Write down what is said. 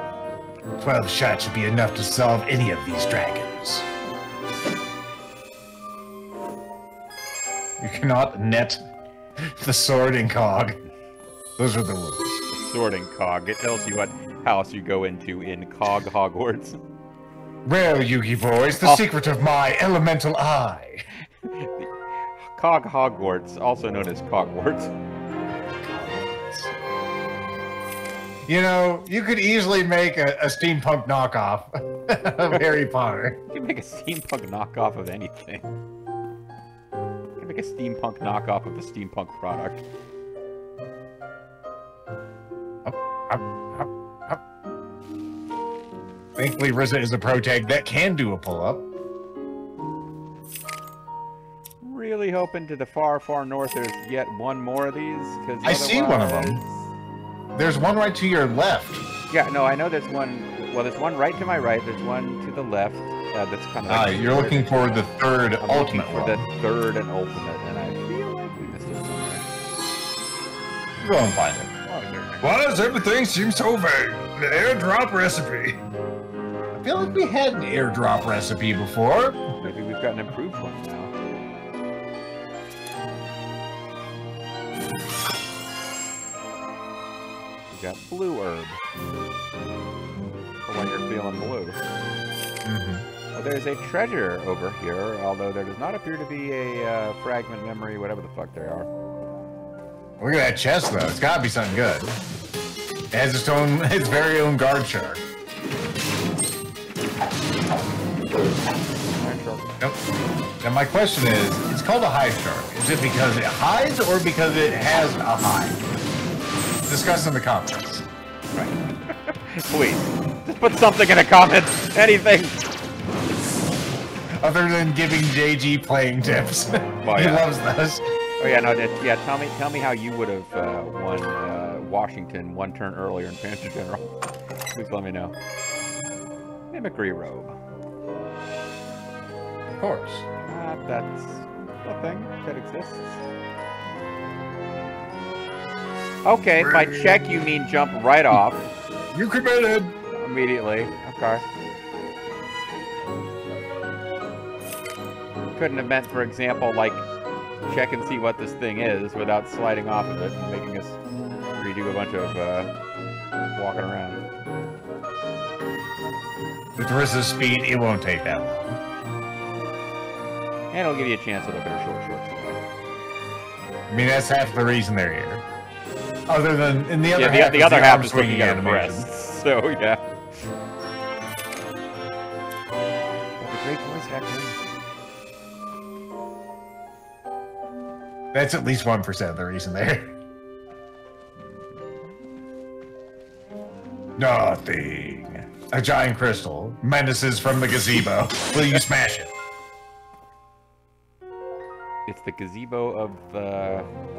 River Twelve shots should be enough to solve any of these dragons. You cannot net the sword and cog. Those are the rules. Sorting cog. It tells you what house you go into in Cog Hogwarts. Well, Yugi boys, the Oh. secret of my elemental eye. Cog Hogwarts, also known as Cogwarts. You know, you could easily make a, a steampunk knockoff of Harry Potter. You can make a steampunk knockoff of anything. You can make a steampunk knockoff of a steampunk product. Thankfully, Ryza is a pro tag that can do a pull up. Really hoping to the far, far north there's yet one more of these. Cause I see one of them. There's one right to your left. Yeah, no, I know there's one. Well, there's one right to my right. There's one to the left. Uh, that's kind of. Ah, you're looking for the 3rd I'm ultimate for one. the third and ultimate, and I feel like we missed it somewhere. Go and find it. Oh, here. Why does everything seem so vague? The airdrop recipe. I feel like we had an airdrop recipe before. Maybe we've got an improved one now. We got blue herb. For when you're feeling blue. Well, there's a treasure over here, although there does not appear to be a uh, fragment memory, whatever the fuck they are. Look at that chest, though. It's gotta be something good. It has its own, its very own guard shark. Yep. Now my question is, it's called a hive shark. Is it because it hides or because it has a hive? Discuss in the comments. Right. Please, just put something in the comments. Anything. Other than giving JG playing tips. He yeah. loves those. Oh yeah, no, that- yeah. Tell me, tell me how you would have uh, won uh, Washington one turn earlier in Panzer General. Please let me know. Mimicry robe. Of course. Uh, that's a thing that exists. Okay, by check you mean jump right off You committed. immediately. Okay. Couldn't have meant, for example, like check and see what this thing is without sliding off of it and making us redo a bunch of uh, walking around. With Ryza's speed, it won't take that long. And it'll give you a chance to look at her short shorts. I mean, that's half the reason they're here. Other than, in the other Yeah, half, the, the other the half is looking at her breasts. So yeah. That's at least 1% of the reason there. Nothing. A giant crystal. Menaces from the gazebo. Will you smash it? It's the gazebo of the